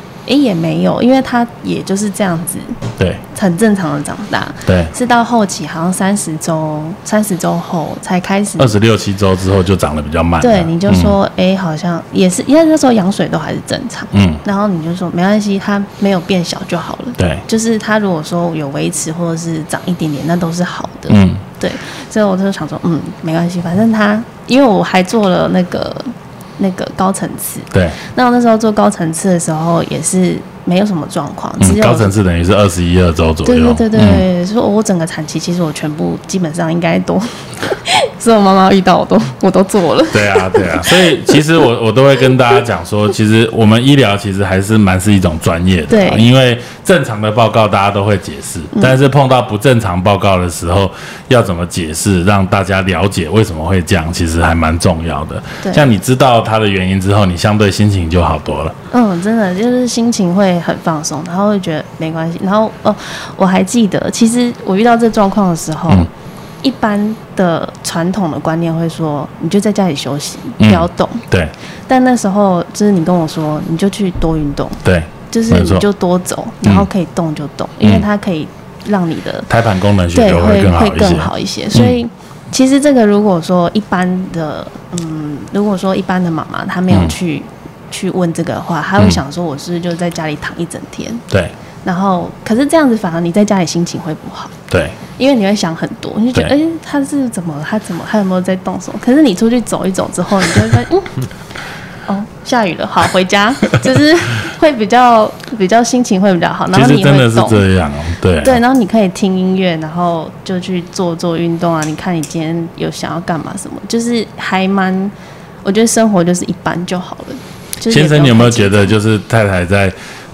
哎，也没有，因为他也就是这样子，对，很正常的长大，对，是到后期好像三十周，三十周后才开始，二十六七周之后就长得比较慢。对，你就说，哎，好像也是，因为那时候羊水都还是正常，嗯，然后你就说没关系，它没有变小就好了，对，就是它如果说有维持或者是长一点点，那都是好的，嗯，对，所以我就想说，嗯，没关系，反正他，因为我还做了那个。那个高层次，对，那我那时候做高层次的时候也是没有什么状况，只有高层次等于是二十一二周左右，对对对对，所以我整个产期其实我全部基本上应该都，所有妈妈遇到我都我都做了，对啊对啊，所以其实我我都会跟大家讲说，其实我们医疗其实还是蛮是一种专业的，对，因为正常的报告大家都会解释，但是碰到不正常报告的时候，要怎么解释让大家了解为什么会这样，其实还蛮重要的，像你知道。它的原因之后，你相对心情就好多了。嗯，真的就是心情会很放松，然后会觉得没关系。然后哦，我还记得，其实我遇到这状况的时候，一般的传统的观念会说，你就在家里休息，不要动。对。但那时候就是你跟我说，你就去多运动。对。就是你就多走，然后可以动就动，因为它可以让你的胎盘功能对会会更好一些。所以其实这个如果说一般的，嗯。如果说一般的妈妈她没有去去问这个的话，她会想说我是就在家里躺一整天。对。然后，可是这样子反而你在家里心情会不好。对。因为你会想很多，你就觉得哎，他是怎么？他怎么？他有没有在动手？可是你出去走一走之后，你就会发现，嗯，哦，下雨了，好，回家，就是会比较比较心情会比较好。然后你真的是这样哦，对。对，然后你可以听音乐，然后就去做做运动啊。你看你今天有想要干嘛什么？就是还蛮。我觉得生活就是一般就好了。先生，你有没有觉得，就是太太在，